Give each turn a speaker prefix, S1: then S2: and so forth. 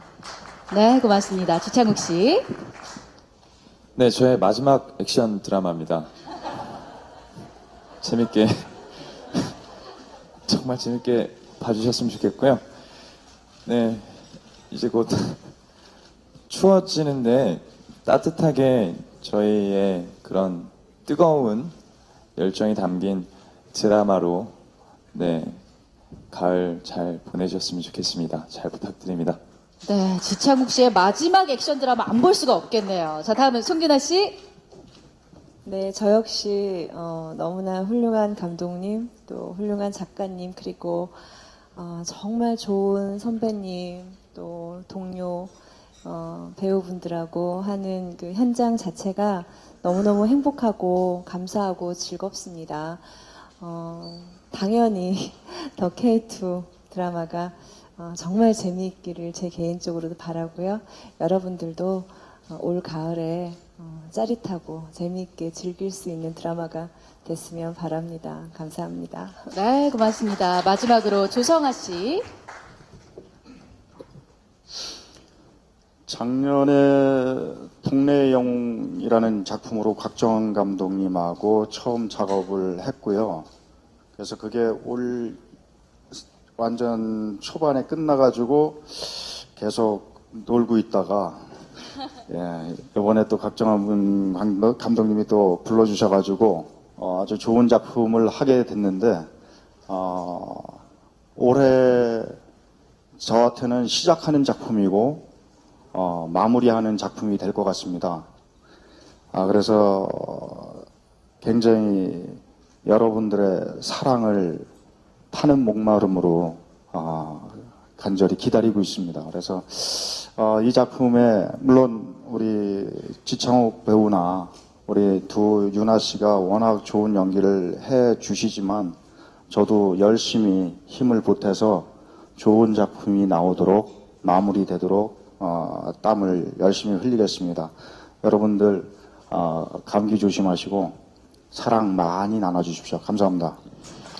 S1: 네, 고맙습니다. 주창욱 씨.
S2: 네, 저의 마지막 액션 드라마입니다. 재밌게, 정말 재밌게 봐주셨으면 좋겠고요. 네, 이제 곧 추워지는데 따뜻하게 저희의 그런 뜨거운 열정이 담긴 드라마로, 네, 가을 잘 보내셨으면 좋겠습니다. 잘 부탁드립니다.
S1: 네, 주창욱 씨의 마지막 액션 드라마 안 볼 수가 없겠네요. 자, 다음은 송균아 씨.
S3: 네, 저 역시 어, 너무나 훌륭한 감독님, 또 훌륭한 작가님, 그리고 어, 정말 좋은 선배님, 또 동료 어, 배우분들하고 하는 그 현장 자체가 너무너무 행복하고 감사하고 즐겁습니다. 어, 당연히 더 K2 드라마가 어, 정말 재미있기를 제 개인적으로도 바라고요. 여러분들도 어, 올 가을에 어, 짜릿하고 재미있게 즐길 수 있는 드라마가 됐으면 바랍니다. 감사합니다.
S1: 네, 고맙습니다. 마지막으로 조성아 씨.
S4: 작년에 동네 영웅이라는 작품으로 곽정원 감독님하고 처음 작업을 했고요. 그래서 그게 올 완전 초반에 끝나가지고 계속 놀고 있다가 예, 이번에 또 감독- 감독님이 또 불러주셔가지고 어, 아주 좋은 작품을 하게 됐는데 어, 올해 저한테는 시작하는 작품이고 어, 마무리하는 작품이 될 것 같습니다. 아, 그래서 어, 굉장히 여러분들의 사랑을 타는 목마름으로 아, 간절히 기다리고 있습니다. 그래서 어, 이 작품에 물론 우리 지창욱 배우나 우리 두 유나 씨가 워낙 좋은 연기를 해 주시지만 저도 열심히 힘을 보태서 좋은 작품이 나오도록 마무리되도록 어, 땀을 열심히 흘리겠습니다. 여러분들 어, 감기 조심하시고 사랑 많이 나눠주십시오. 감사합니다.